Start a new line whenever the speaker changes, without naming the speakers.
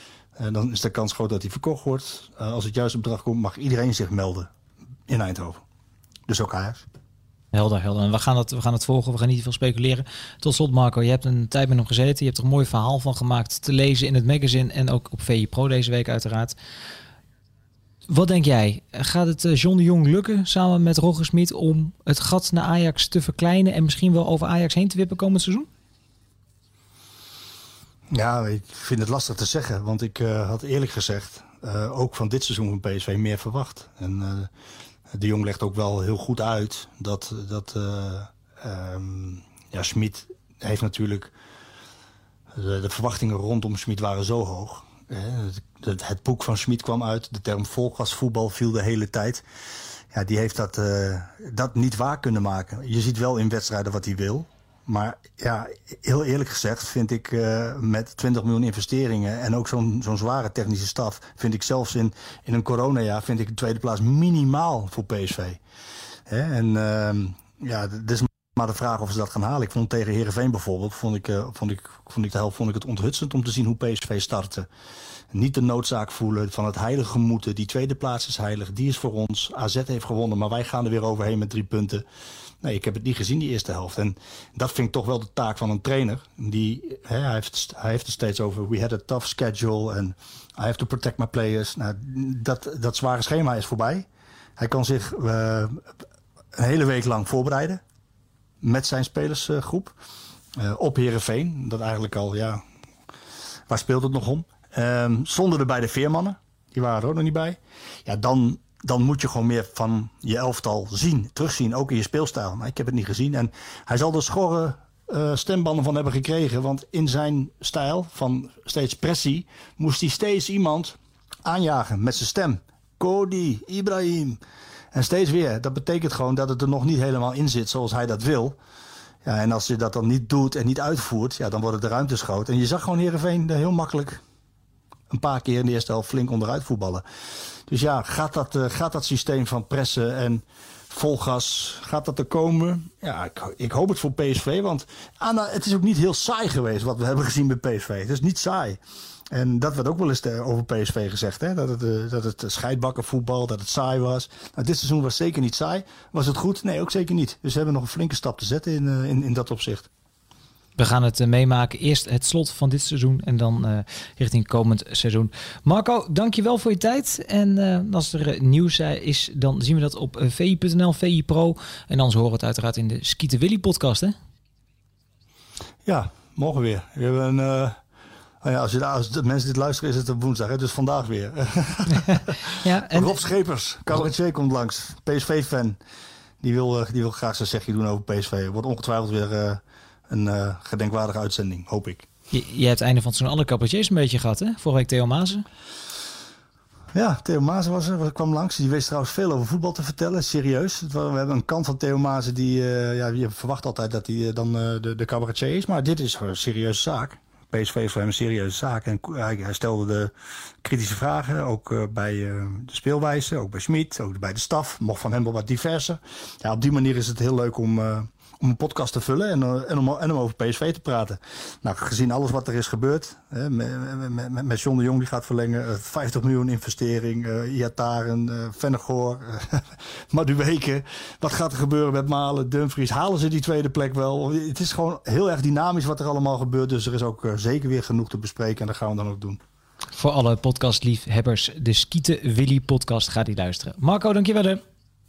uh, dan is de kans groot dat hij verkocht wordt. Uh, als het juiste bedrag komt, mag iedereen zich melden in Eindhoven. Dus ook Ajax.
Helder, helder. En we gaan, het, we gaan het volgen, we gaan niet veel speculeren. Tot slot Marco, je hebt een tijd met hem gezeten. Je hebt er een mooi verhaal van gemaakt te lezen in het magazine en ook op VI Pro deze week uiteraard. Wat denk jij? Gaat het eh, John de Jong lukken samen met Roger Smit om het gat naar Ajax te verkleinen en misschien wel over Ajax heen te wippen komend seizoen?
Ja, ik vind het lastig te zeggen. Want ik uh, had eerlijk gezegd uh, ook van dit seizoen van PSV meer verwacht. En de Jong legt ook wel heel goed uit dat, dat um, ja, Smit heeft natuurlijk... De, verwachtingen rondom Smit waren zo hoog. Het, het boek van Smit kwam uit. De term volgasvoetbal viel de hele tijd. Ja, die heeft dat, dat niet waar kunnen maken. Je ziet wel in wedstrijden wat hij wil. Maar ja, heel eerlijk gezegd vind ik uh, met 20 miljoen investeringen en ook zo'n zo'n zware technische staf, vind ik zelfs in, in een coronajaar, vind ik de tweede plaats minimaal voor PSV. Hè? En uh, ja, het is maar de vraag of ze dat gaan halen. Ik vond tegen Herenveen bijvoorbeeld, vond ik, uh, vond ik, vond ik de helft vond ik het onthutsend om te zien hoe PSV startte. Niet de noodzaak voelen van het heilige moeten. Die tweede plaats is heilig, die is voor ons. AZ heeft gewonnen, maar wij gaan er weer overheen met drie punten. Nee, ik heb het niet gezien, die eerste helft. En dat vind ik toch wel de taak van een trainer. Die, hè, hij, heeft, hij heeft het steeds over, we had a tough schedule en I have to protect my players. Nou, dat, dat zware schema is voorbij. Hij kan zich uh, een hele week lang voorbereiden met zijn spelersgroep. Uh, op Herenveen, dat eigenlijk al, ja, waar speelt het nog om? Zonder er bij de veermannen, die waren er ook nog niet bij. Ja, dan dan moet je gewoon meer van je elftal zien, terugzien, ook in je speelstijl. Maar ik heb het niet gezien. En hij zal er schorre uh, stembanden van hebben gekregen. Want in zijn stijl van steeds pressie moest hij steeds iemand aanjagen met zijn stem. Cody, Ibrahim. En steeds weer. Dat betekent gewoon dat het er nog niet helemaal in zit zoals hij dat wil. Ja, en als je dat dan niet doet en niet uitvoert, ja, dan worden de ruimtes groot. En je zag gewoon Heerenveen heel makkelijk een paar keer in de eerste helft flink onderuit voetballen. Dus ja, gaat dat, uh, gaat dat systeem van pressen en vol gas, gaat dat er komen? Ja, ik, ik hoop het voor PSV, want Anna, het is ook niet heel saai geweest wat we hebben gezien bij PSV. Het is niet saai. En dat werd ook wel eens over PSV gezegd, hè? Dat, het, uh, dat het scheidbakkenvoetbal, dat het saai was. Nou, dit seizoen was zeker niet saai. Was het goed? Nee, ook zeker niet. Dus we hebben nog een flinke stap te zetten in, in, in dat opzicht.
We gaan het uh, meemaken. Eerst het slot van dit seizoen en dan uh, richting komend seizoen. Marco, dankjewel voor je tijd. En uh, als er nieuws is, dan zien we dat op vi.nl, VI Pro. En anders horen we het uiteraard in de Skieten Willy podcast, hè?
Ja, morgen weer. We hebben een... Oh ja, als, je, als de mensen dit luisteren, is het op woensdag. Hè? Dus vandaag weer. ja, en... Rob Schepers, cabaretier, komt langs. PSV-fan. Die wil, die wil graag zijn zegje doen over PSV. Wordt ongetwijfeld weer een uh, gedenkwaardige uitzending, hoop ik.
Je, je hebt het einde van zo'n alle cabaretiers een beetje gehad, hè? Vorige week Theo Mazen.
Ja, Theo Maas was er, kwam langs. Die wist trouwens veel over voetbal te vertellen, serieus. We hebben een kant van Theo Maas die, uh, ja, je verwacht altijd dat hij uh, dan uh, de, de cabaretier is. Maar dit is een serieuze zaak. PSV is voor hem een serieuze zaak. En hij, hij stelde de kritische vragen, ook bij de speelwijze, ook bij Schmid, ook bij de staf. Mocht van hem wel wat diverser. Ja, op die manier is het heel leuk om om een podcast te vullen en, en, om, en om over PSV te praten. Nou, gezien alles wat er is gebeurd, hè, met, met, met John de Jong die gaat verlengen, 50 miljoen investering, uh, Iataren, uh, Vennegoor, uh, Maduweke. Wat gaat er gebeuren met Malen, Dumfries? Halen ze die tweede plek wel? Het is gewoon heel erg dynamisch wat er allemaal gebeurt. Dus er is ook zeker weer genoeg te bespreken en dat gaan we dan ook doen.
Voor alle podcastliefhebbers, de Skieten Willy podcast gaat die luisteren. Marco, dankjewel. Hè.